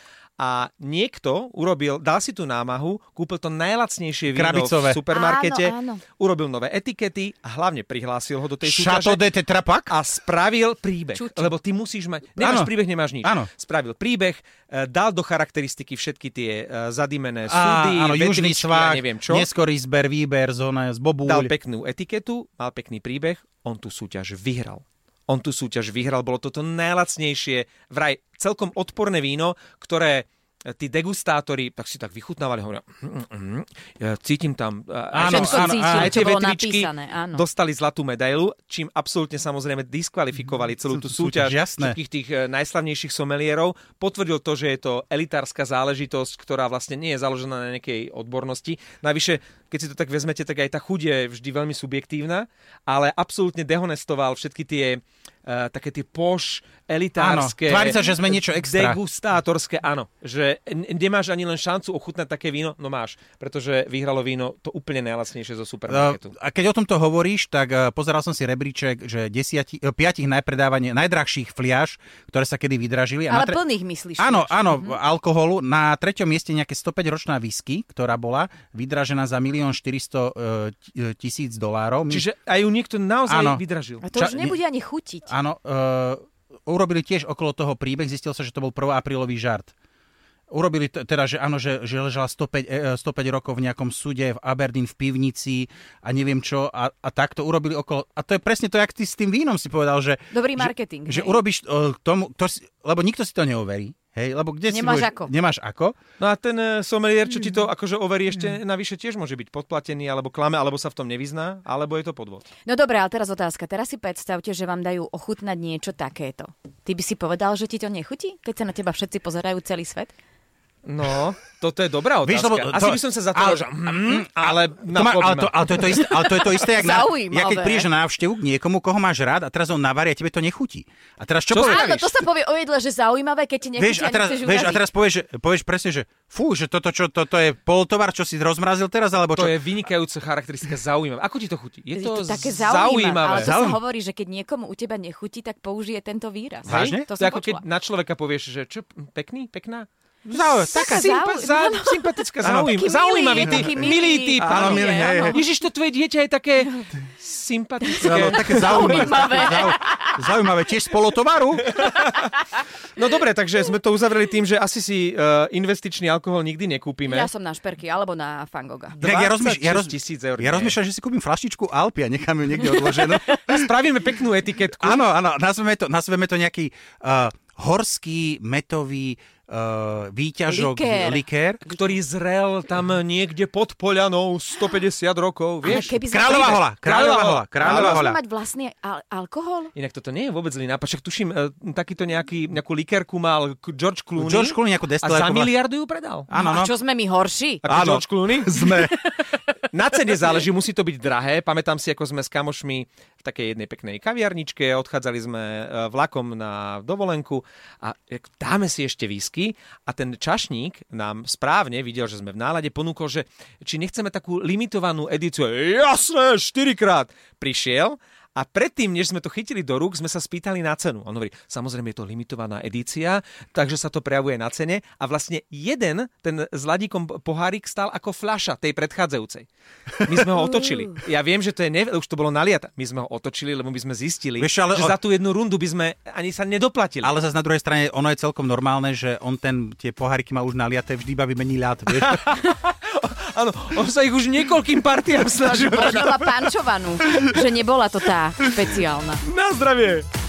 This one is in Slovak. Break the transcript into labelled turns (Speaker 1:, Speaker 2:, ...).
Speaker 1: A niekto urobil, dal si tú námahu, kúpil to najlacnejšie víno v
Speaker 2: Krabicové.
Speaker 1: supermarkete,
Speaker 3: Áno, áno.
Speaker 1: urobil nové etikety a hlavne prihlásil ho do tej
Speaker 2: Chateau
Speaker 1: súťaže
Speaker 2: de Tetrapak?
Speaker 1: a spravil príbeh.
Speaker 3: Čuči.
Speaker 1: Lebo ty musíš mať... Nemáš
Speaker 2: Áno.
Speaker 1: príbeh, nemáš nič.
Speaker 2: Áno.
Speaker 1: Spravil príbeh, e, dal do charakteristiky všetky tie e, zadimené súdy,
Speaker 2: Á, áno, južný
Speaker 1: vetvičky
Speaker 2: svák,
Speaker 1: a neviem čo.
Speaker 2: neskorý zber, výber, zóna
Speaker 1: Dal
Speaker 2: z bobúľ.
Speaker 1: peknú etiketu, mal pekný príbeh, on tú súťaž vyhral. On tú súťaž vyhral, bolo toto najlacnejšie, vraj celkom odporné víno, ktoré e, tí degustátori tak si tak vychutnávali, hovoria, "Mm, mm, mm, ja cítim tam e, aj
Speaker 2: Áno,
Speaker 3: Všetko
Speaker 2: áno,
Speaker 3: cítil,
Speaker 2: áno.
Speaker 1: aj
Speaker 3: čo
Speaker 1: tie
Speaker 3: bolo
Speaker 1: vetvičky
Speaker 3: napísané. Áno.
Speaker 1: dostali zlatú medailu, čím absolútne samozrejme diskvalifikovali celú tú súťaž
Speaker 2: Mhm. Súťaž, jasné.
Speaker 1: všetkých tých e, najslavnejších somelierov. Potvrdil to, že je to elitárska záležitosť, ktorá vlastne nie je založená na nejakej odbornosti. Navyše, keď si to tak vezmete, tak aj tá chuť je vždy veľmi subjektívna, ale absolútne dehonestoval všetky tie Uh, také tie poš, elitárske.
Speaker 2: Áno, tvári sa, že sme niečo extra.
Speaker 1: Degustátorské, áno. Že n- nemáš ani len šancu ochutnať také víno, no máš, pretože vyhralo víno to úplne najlacnejšie zo
Speaker 2: No,
Speaker 1: supermarketu.
Speaker 2: A keď o tomto hovoríš, tak eh, pozeral som si rebríček, že desiati, eh, piatich najpredávaní, najdrahších fliaž, ktoré sa kedy vydražili.
Speaker 3: Ale
Speaker 2: na tre-
Speaker 3: plných myslíš.
Speaker 2: Áno, áno, mm-hmm. alkoholu. Na treťom mieste nejaké 105-ročná whisky, ktorá bola vydražená za 1 400 tisíc dolárov. My-
Speaker 1: Čiže aj ju niekto naozaj
Speaker 2: Áno.
Speaker 1: vydražil.
Speaker 3: A to už
Speaker 2: Ča-
Speaker 3: nebude ani chutiť.
Speaker 2: Áno, uh, urobili tiež okolo toho príbeh, zistil sa, že to bol 1. aprílový žart. Urobili t- teda, že áno, že, že ležala 105, e, 105 rokov v nejakom súde v Aberdeen v pivnici a neviem čo a, a takto urobili okolo... A to je presne to, jak ty s tým vínom si povedal, že...
Speaker 3: Dobrý
Speaker 2: že-
Speaker 3: marketing,
Speaker 2: Že,
Speaker 3: hej.
Speaker 2: urobíš e, tomu... To si, lebo nikto si to neoverí. Hej, lebo kde si
Speaker 3: Nemáš
Speaker 2: budeš-
Speaker 3: ako.
Speaker 2: Nemáš ako.
Speaker 1: No a ten e, sommelier, čo ti to akože overí ešte navyše, tiež môže byť podplatený, alebo klame, alebo sa v tom nevyzná, alebo je to podvod.
Speaker 3: No dobré, ale teraz otázka. Teraz si predstavte, že vám dajú ochutnať niečo takéto. Ty by si povedal, že ti to nechutí, keď sa na teba všetci pozerajú celý svet?
Speaker 1: No, toto je dobrá otázka.
Speaker 2: Vieš, lebo to-
Speaker 1: Asi by som sa za to... Ale,
Speaker 2: ale-
Speaker 1: že, mm, ale,
Speaker 2: To má, ale, to,
Speaker 1: ale,
Speaker 2: ale, to je to isté, ale to je to isté, jak, na,
Speaker 3: Zaujímavé.
Speaker 2: jak keď prídeš na návštevu k niekomu, koho máš rád a teraz on navaria, tebe to nechutí. A teraz čo,
Speaker 1: Čo
Speaker 2: povieš?
Speaker 3: Áno, to sa povie o jedle, že zaujímavé, keď ti nechutí
Speaker 2: Vieš, a teraz,
Speaker 3: nechceš
Speaker 2: vieš, a
Speaker 3: uraziť.
Speaker 2: teraz povieš, že- povieš presne, že fú, že toto čo, to, to je polotovar, čo si rozmrazil teraz, alebo
Speaker 1: to
Speaker 2: čo?
Speaker 1: je vynikajúca charakteristika zaujímavá. Ako ti to chutí? Je
Speaker 3: Je
Speaker 1: to,
Speaker 3: to také
Speaker 1: zaujímavé.
Speaker 3: zaujímavé. Ale to sa
Speaker 2: Zaujím-
Speaker 3: hovorí, že keď niekomu u teba nechutí, tak použije tento výraz.
Speaker 1: Hej?
Speaker 2: Vážne?
Speaker 1: To
Speaker 3: To
Speaker 1: je
Speaker 3: som
Speaker 1: ako keď
Speaker 3: počula.
Speaker 1: na človeka povieš, že čo, pekný, pekná?
Speaker 2: Zau,
Speaker 3: taká
Speaker 1: sympa-
Speaker 3: zau-
Speaker 1: za-
Speaker 3: áno.
Speaker 1: sympatická,
Speaker 2: Áno.
Speaker 1: zaujím,
Speaker 3: Taký milý,
Speaker 1: zaujímavý
Speaker 3: je
Speaker 1: typ,
Speaker 3: taký milý.
Speaker 1: milý typ.
Speaker 3: Áno,
Speaker 1: áno.
Speaker 3: milý, hej, hej.
Speaker 1: Ježiš, to tvoje dieťa je také sympatické.
Speaker 2: Áno, také zaujímavé.
Speaker 3: Zaujímavé.
Speaker 2: Zau, zaujímavé, tiež z polotovaru.
Speaker 1: No dobre, takže sme to uzavreli tým, že asi si uh, investičný alkohol nikdy nekúpime.
Speaker 3: Ja som na šperky alebo na fangoga.
Speaker 2: Tak ja, rozmýš- ja,
Speaker 1: 26 tisíc eur.
Speaker 2: ja rozmýšľam, že si kúpim flaštičku Alpy a nechám ju niekde odloženú.
Speaker 1: Spravíme peknú etiketku.
Speaker 2: áno, áno, nazveme to, nazveme to nejaký uh, horský metový uh, výťažok,
Speaker 3: Likér.
Speaker 2: likér.
Speaker 1: ktorý zrel tam niekde pod Polianou 150 rokov,
Speaker 3: Ale
Speaker 1: vieš?
Speaker 3: keby sme-
Speaker 2: Kráľová hola, kráľová hola, kráľová
Speaker 3: Môžeme
Speaker 2: hola.
Speaker 3: mať vlastný al- alkohol?
Speaker 1: Inak toto nie je vôbec zlý nápad. Však tuším, e, takýto nejaký, nejakú likerku mal K- George Clooney.
Speaker 2: George Clooney nejakú
Speaker 1: A
Speaker 2: destilérku
Speaker 1: za
Speaker 2: vla-
Speaker 1: miliardu ju predal.
Speaker 3: A
Speaker 2: Áno, no.
Speaker 3: čo sme my horší?
Speaker 1: Ako
Speaker 2: Áno.
Speaker 1: George Clooney?
Speaker 2: Sme.
Speaker 1: Na cene záleží, musí to byť drahé. Pamätám si, ako sme s kamošmi v takej jednej peknej kaviarničke, odchádzali sme e, vlakom na dovolenku a jak dáme si ešte whisky a ten čašník nám správne videl, že sme v nálade, ponúkol, že či nechceme takú limitovanú edíciu. Jasné, štyrikrát. Prišiel a predtým, než sme to chytili do rúk, sme sa spýtali na cenu. On hovorí, samozrejme je to limitovaná edícia, takže sa to prejavuje na cene. A vlastne jeden, ten s ladíkom pohárik, stál ako fľaša tej predchádzajúcej. My sme ho otočili. Ja viem, že to je ne... už to bolo naliata. My sme ho otočili, lebo my sme zistili,
Speaker 2: Vieš, ale
Speaker 1: že
Speaker 2: o-
Speaker 1: za tú jednu rundu by sme ani sa nedoplatili.
Speaker 2: Ale zase na druhej strane, ono je celkom normálne, že on ten, tie poháriky má už naliaté, vždy iba vymení ľad, vieš.
Speaker 1: Áno, on sa ich už niekoľkým partiám snažil.
Speaker 3: Možno mala pančovanú, že nebola to tá špeciálna.
Speaker 1: Na zdravie!